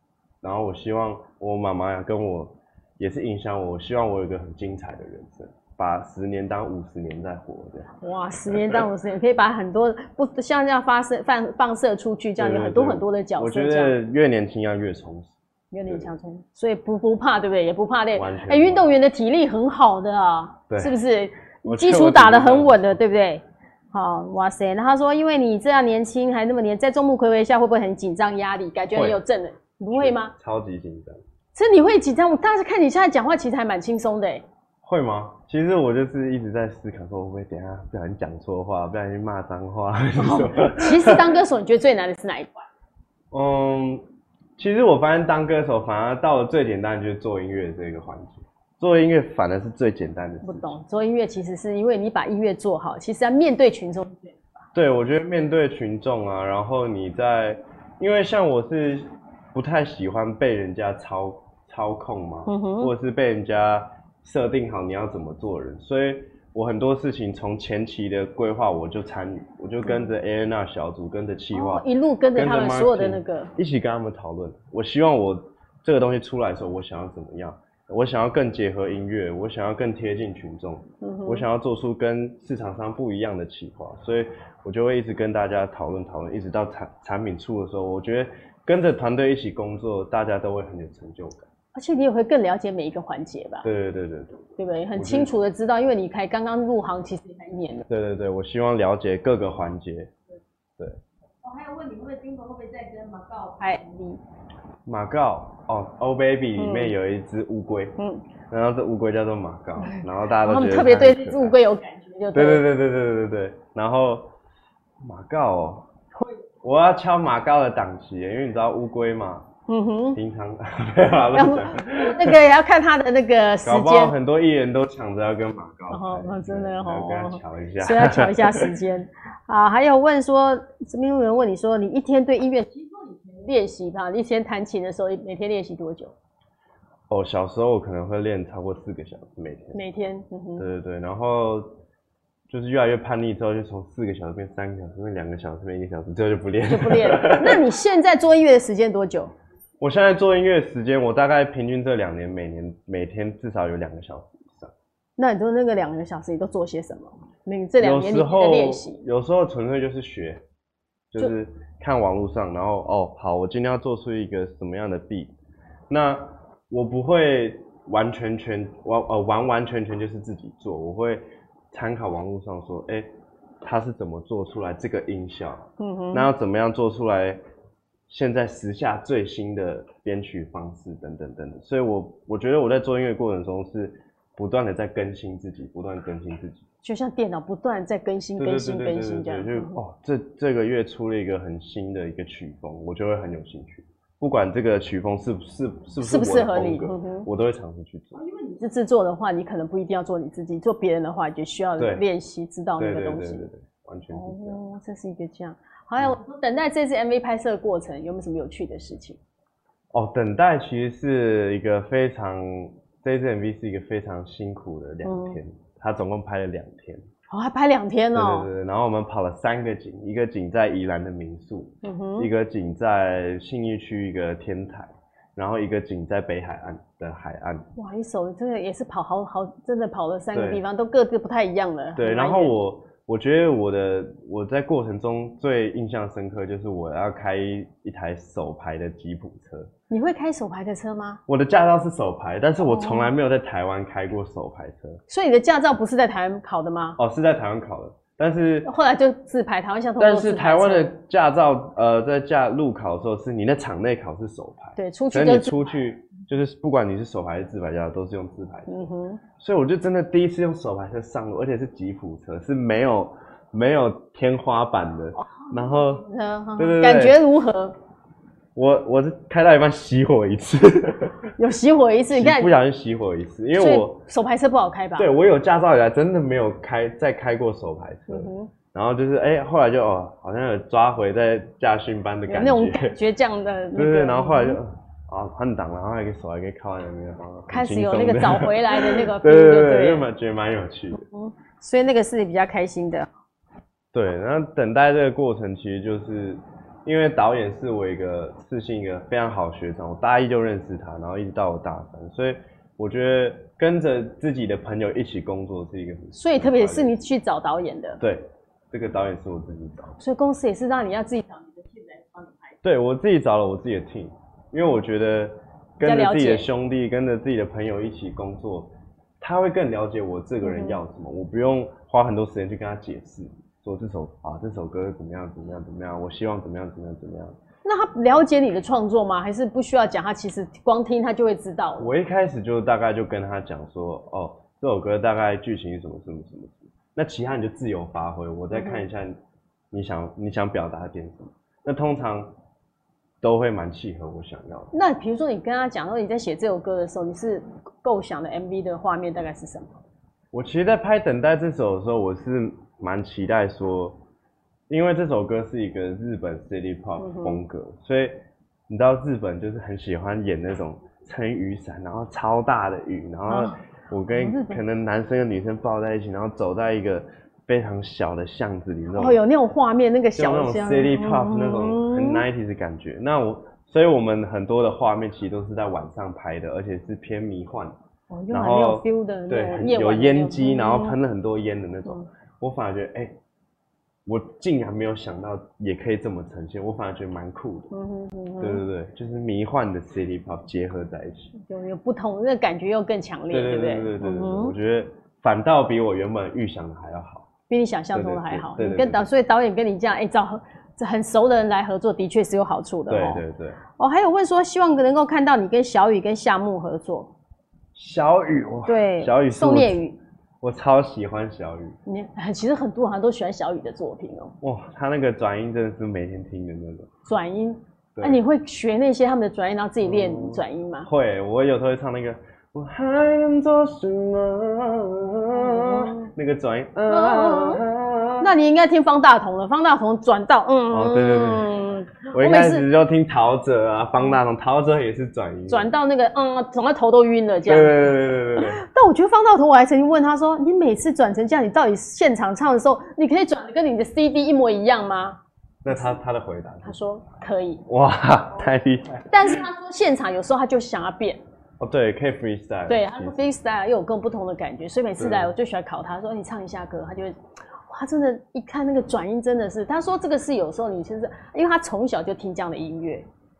然后我希望我妈妈呀跟我也是影响我，我希望我有一个很精彩的人生，把十年当五十年在活这样。哇，十年当五十年，可以把很多不像这样发射放放射出去，这样有对对很多对很多的角我色，觉这样得越年轻要越充实。有对点对强冲，所以不不怕，对不对？也不怕累完。全哎，不运怕动员的体力很好的啊，对是不是 我？觉基得础我打体得力很很稳的，好对不对？好，哇塞！然后他说，因为你这样年轻还那么年，在众目睽睽下会不会很紧张、压力，感觉很会有正能？你不会吗？？超级紧张。其实你会紧张，我当时看你现在讲话其实还蛮轻松的哎。会吗？其实我就是一直在思考，说会不会等一下不小心讲错话，不小心骂脏话。其实当歌手，你觉得最难的是哪一关？ 嗯，其实我发现当歌手反而到了最简单的就是做音乐这个环节，做音乐反而是最简单的事不。懂，做音乐其实是因为你把音乐做好，其实要面对群众。对，我觉得面对群众啊，然后你在，因为像我是不太喜欢被人家操操控嘛，嗯哼或者是被人家设定好你要怎么做人，所以我很多事情从前期的规划我就参与，我就跟着 A N R 小组，跟着企嗯划、哦一路跟着跟着他们所有的 marketing 那个，一起跟他们讨论。我希望我这个东西出来的时候，我想要怎么样？我想要更结合音乐，我想要更贴近群众，嗯哼我想要做出跟市场上不一样的企划，所以我就会一直跟大家讨论讨论，一直到产产品出的时候，我觉得跟着团队一起工作，大家都会很有成就感。而且你也会更了解每一个环节吧？对对对对对对不对？很我觉得清楚的知道，因为你才刚刚入行，其实也才一年了。对对对，我希望了解各个环节。我还有问你，会不会军哥会不会再跟马告拍 MV？马告哦，Oh Baby 里面嗯有一只乌龟，嗯，然后这乌龟叫做马告，然后大家然都后他们觉得特别它很对可爱这只乌龟有感觉，就对对。对对对对对对对。然后马告、哦，我要敲马告的档期耶，因为你知道乌龟嘛，嗯 哼，平常没有啦要乱不讲，那个也要看他的那个时搞不好间，很多艺人都抢着要跟马告哦拍真的哦对跟他瞧一下。所以 要调一下时间啊。还有问说，这边有人问你说，你一天对音乐，其实说你以前练习吧，你以前弹琴的时候，每天练习多久？哦，小时候我可能会练超过四个小时每天。每天，嗯哼，对对对，然后就是越来越叛逆之后，就从四个小时变三个小时，变两个小时，变一个小时，最后就不练。就不 练了。那你现在做音乐的时间多久？我现在做音乐时间，我大概平均这两年每年每天至少有两个小时以上。那你说那个两个小时，你都做些什么？那你这两年你有的时候练习，有时候纯粹就是学，就就是看网络上，然后哦，好，我今天要做出一个什么样的 beat，那我不会完全全完呃完完全全就是自己做，我会参考网络上说，哎、他是怎么做出来这个音效，嗯哼，那要怎么样做出来现在时下最新的编曲方式等等等等，所以我我觉得我在做音乐过程中是不断的在更新自己，不断地更新自己。就像电脑不断在更新、对更对新、对对更对新对这样。对，嗯就哦，这这个月出了一个很新的一个曲风，我就会很有兴趣。不管这个曲风是不是是不适是不我适的合你风嗯哼格，我都会尝试去做。你是制作的话，你可能不一定要做你自己，做别人的话，你就需要对练习知道那对个对对东对西对。对，完全是这样。嗯哦，这是一个这样。还有，我说等待这支 MV 拍摄的过程，有没有什么有趣的事情？哦，等待其实是一个非常这支 MV 是一个非常辛苦的两嗯天，它总共拍了两天。哦，还拍两天对哦对。对对，然后我们跑了三个景，一个景在宜兰的民宿，嗯哼一，个景在信义区一个天台，然后一个景在北海岸的海岸。哇，一手真的也是跑好好，真的跑了三个对地方，都各自不太一样了。对，很然难后远我我觉得我的我在过程中最印象深刻就是我要开一台手排的吉普车。你会开手牌的车吗？我的驾照是手排，但是我从哦来没有在台湾开过手排车。所以你的驾照不是在台湾考的吗？哦，是在台湾考的，但是后来就自排，台湾想通过但是自排台湾车的驾照，呃，在驾路考的时候是你在场内考是手排，对出所去以就你自出去就是不管你是手排还是自排驾，都是用自排。嗯哼，所以我就真的第一次用手排车上路，而且是吉普车，是没有没有天花板的，哦然后。嗯哼对对对感觉如何？我我是开到一半熄火一次，有熄火一次， 你看不，小心熄火一次，因所为以我手牌车不好开吧？对，我有驾照以来真的没有开再开过手排车，嗯哼，然后就是哎、后来就哦好像有抓回在驾训班的有感那种觉，感觉这样的那个。对对对，然后后来就嗯啊换挡了，然后还可以手还可以靠在那边，然后很开始轻有松那个的找回 来的那个对 feel 对就对啊对对，了就蛮觉得蛮有趣的。所以那个是比较开心的。对，然后等待这个过程，其实就是因为导演是我一个自信一个非常好的学长，我大一就认识他，然后一直到我大三，所以我觉得跟着自己的朋友一起工作是一个很所以特别是你去找导演的，对这个导演是我自己找的，所以公司也是让你要自己找你的剧来帮你拍。对我自己找了我自己的 team，因为我觉得比较跟着了自己的解兄弟、跟着自己的朋友一起工作，他会更了解我这个嗯人哼要什么，我不用花很多时间去跟他解释，说这首啊这首歌怎么样怎么样怎么样，我希望怎么样怎么样怎么样。那他了解你的创作吗？还是不需要讲？他其实光听他就会知道了。我一开始就大概就跟他讲说，哦，这首歌大概剧情是什么什么什么什么，那其他你就自由发挥，我嗯再看一下你想你想表达点什么。那通常都会蛮契合我想要的。那比如说你跟他讲说你在写这首歌的时候，你是构想的 MV 的画面大概是什么？我其实，在拍《等待》这首的时候，我是蛮期待说，因为这首歌是一个日本 City 嗯 Pop 哼风格，所以你知道日本就是很喜欢演那种撑雨伞，然后超大的雨，然后啊我哦日跟本可能男生跟女生抱在一起，然后走在一个非常小的巷子里那种，哦，有那种画面，那个就小那种箱 City Pop 那种很嗯 90s 的感觉。那我，所以我们很多的画面其实都是在晚上拍的，而且是偏迷幻的。哦，又然蛮后有 feel 的对，那很种夜有晚的那烟种机，然后嗯喷了很多烟的那种。嗯我反而觉得，哎、我竟然没有想到也可以这么呈现，我反而觉得蛮酷的。嗯哼嗯哼对对对，就是迷幻的 City Pop 结合在一起。有有不同，那感觉又更强烈，对对不对对对对对，嗯哼我觉得反倒比我原本预想的还要好。比你想象中的还好。对对对你跟导，对对所以导演跟你这样，哎、找合很熟的人来合作，的确是有好处的、哦。对对对，哦，还有问说，希望能够看到你跟小雨跟夏木合作。小雨哇，对，小雨是宋我烈，雨，我超喜欢小雨你 其实很多人好像都喜欢小雨的作品哦，哇，他那个转音真的是每天听的那种。转音。对那、啊你会学那些他们的转音，然后自己练嗯转音吗？会，我有时候会唱那个。我还能做什么？那个转音，啊哦那你应该听方大同了，方大同转到嗯，哦对对对嗯我一开始就听陶喆啊，方大同，陶喆也是转音，转到那个嗯，整个头都晕了这对样。对对对对对 对，但我觉得方大同，我还曾经问他说：“你每次转成这样，你到底现场唱的时候，你可以转的跟你的 CD 一模一样吗那他他的回答？”他是，说：“可以。哇， 太厉害”但是他说现场有时候他就想要变，哦，对，可以 freestyle，对，啊其他说实 freestyle 又有更不同的感觉，所以每次对来我就喜欢考他说：“你唱一下歌。”他就会。哇，他真的，一看那个转音真的是，他说这个是有时候你其实，因为他从小就听这样的音乐，